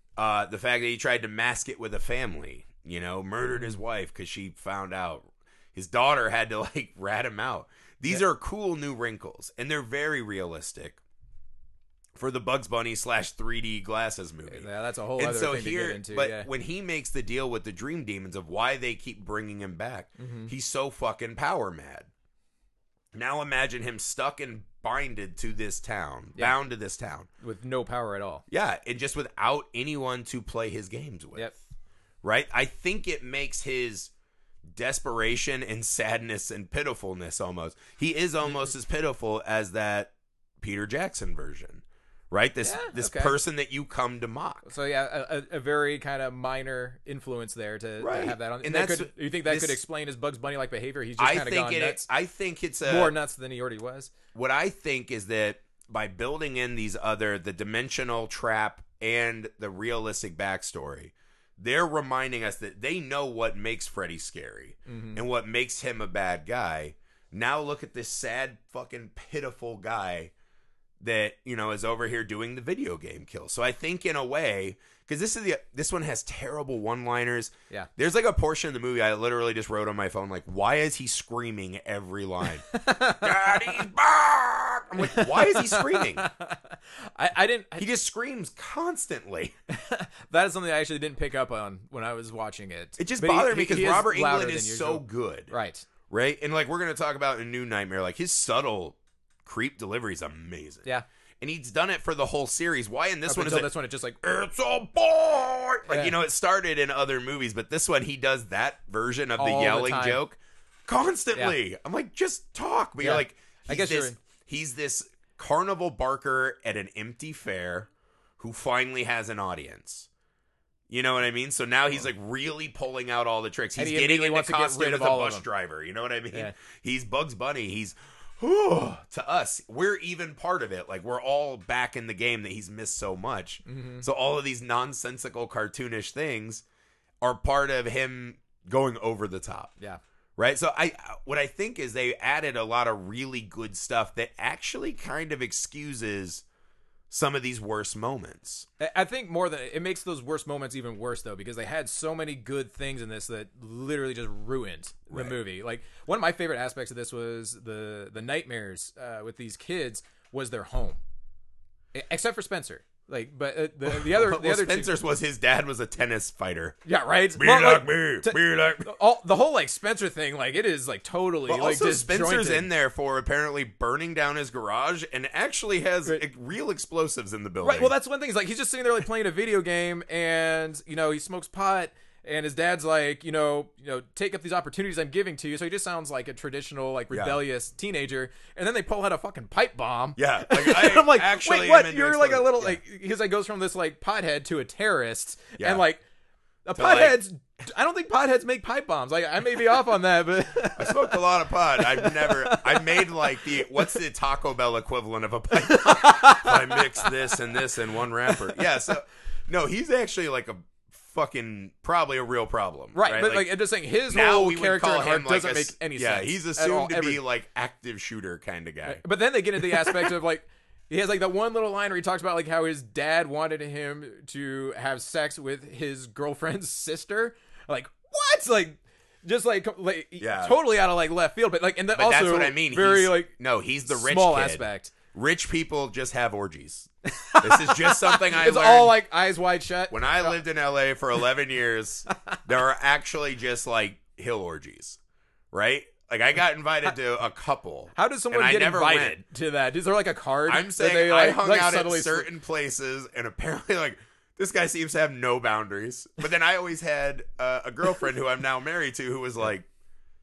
Uh, the fact that he tried to mask it with a family, you know, murdered Mm-hmm. his wife because she found out. His daughter had to like rat him out. These are cool new wrinkles, and they're very realistic for the Bugs Bunny slash 3D glasses movie. Yeah, that's a whole and other so thing here, to get into. but yeah. when he makes the deal with the Dream Demons of why they keep bringing him back, Mm-hmm. he's so fucking power mad. Now imagine him stuck and binded to this town, Yeah. bound to this town. With no power at all. Yeah, and just without anyone to play his games with. Yep. Right? I think it makes his desperation and sadness and pitifulness almost. He is almost as pitiful as that Peter Jackson version. Right? This Yeah, this okay. person that you come to mock. So yeah, a, a- a very kind of minor influence there to, to Right. have that on. And And that that's- could you think that could this- explain his Bugs Bunny like behavior? He's just I kind of think gone it nuts, I uh, think it's a more nuts than he already was. what I think is that by building in these other the dimensional trap and the realistic backstory, they're reminding us that they know what makes Freddy scary and what makes him a bad guy. Now look at this sad fucking pitiful guy that, you know, is over here doing the video game kill. So I think in a way, cuz this is the this one has terrible one-liners. Yeah. There's like a portion of the movie I literally just wrote on my phone, like, why is he screaming every line? Daddy's back! I'm like, why is he screaming? I, I didn't. I, He just screams constantly. that is something I actually didn't pick up on when I was watching it. It just But he- bothered he- me because he is Robert louder England than is usual. so good. right. Right? And like, we're going to talk about in New Nightmare, like, his subtle creep delivery is amazing. Yeah. And he's done it for the whole series. Why in this Up one is er until it? this one, it just like It's a boy! Like, Yeah. you know, it started in other movies, but this one, he does that version of All the the yelling time. joke constantly. I'm like, just talk. But you're Yeah. like, I he's guess you're this, in- he's this carnival barker at an empty fair who finally has an audience. You know what I mean? So now he's like really pulling out all the tricks. He's And he getting immediately into wants to get costume rid of as a all of bus them. driver. You know what I mean? Yeah. He's Bugs Bunny. He's whew, to us, we're even part of it. Like we're all back in the game that he's missed so much. Mm-hmm. So all of these nonsensical cartoonish things are part of him going over the top yeah. right so i what i think is they added a lot of really good stuff that actually kind of excuses some of these worst moments I- I think more than it makes those worst moments even worse though because they had so many good things in this that literally just ruined the Right. movie. Like one of my favorite aspects of this was the the nightmares uh, with these kids was their home, E- except for Spencer. Like, but uh, the the other well, the other two- spencer's was his dad was a tennis fighter yeah right. be Well, like like, me to- be like me all, the whole like Spencer thing, like it is like totally but like also spencer's disjointed. in there for apparently burning down his garage and actually has Right. ex- real explosives in the building Right. Well, that's one thing. Is like he's just sitting there like playing a video game, and you know he smokes pot, and his dad's like, you know, you know, take up these opportunities I'm giving to you. So he just sounds like a traditional like rebellious teenager, and then they pull out a fucking pipe bomb. yeah like, I And I'm like, actually wait, am what? into You're like a explosives. little Yeah. like because like goes from this like pothead to a terrorist, Yeah. and like a like- potheads. I don't think potheads make pipe bombs. Like I may be off on that, but I smoked a lot of pot. I've never. I made like the what's the Taco Bell equivalent of a pipe? I mix this and this in one wrapper. Yeah. So no, he's actually like a fucking probably a real problem. right. But like, I'm just saying his now whole we would character call and him arc like doesn't a, make any yeah, sense. he's at assumed all. to Every- be like active shooter kind of guy. But then they get into the aspect of like he has like that one little line where he talks about like how his dad wanted him to have sex with his girlfriend's sister. Like what? Like just like like Yeah. totally out of like left field. But like and then But also that's what I mean. Very he's, like no, he's the rich small kid. aspect. Rich people just have orgies. this is just something I it's learned. all like eyes wide shut. when I lived in LA for 11 years, there are actually just like hill orgies, right? Like I got invited to a couple. how does someone and I get never invited went. to that? Is there like a card? I'm that saying they, like, I hung like, out at subtly- certain places, and apparently, like this guy seems to have no boundaries. But then I always had uh, a girlfriend who I'm now married to, who was like,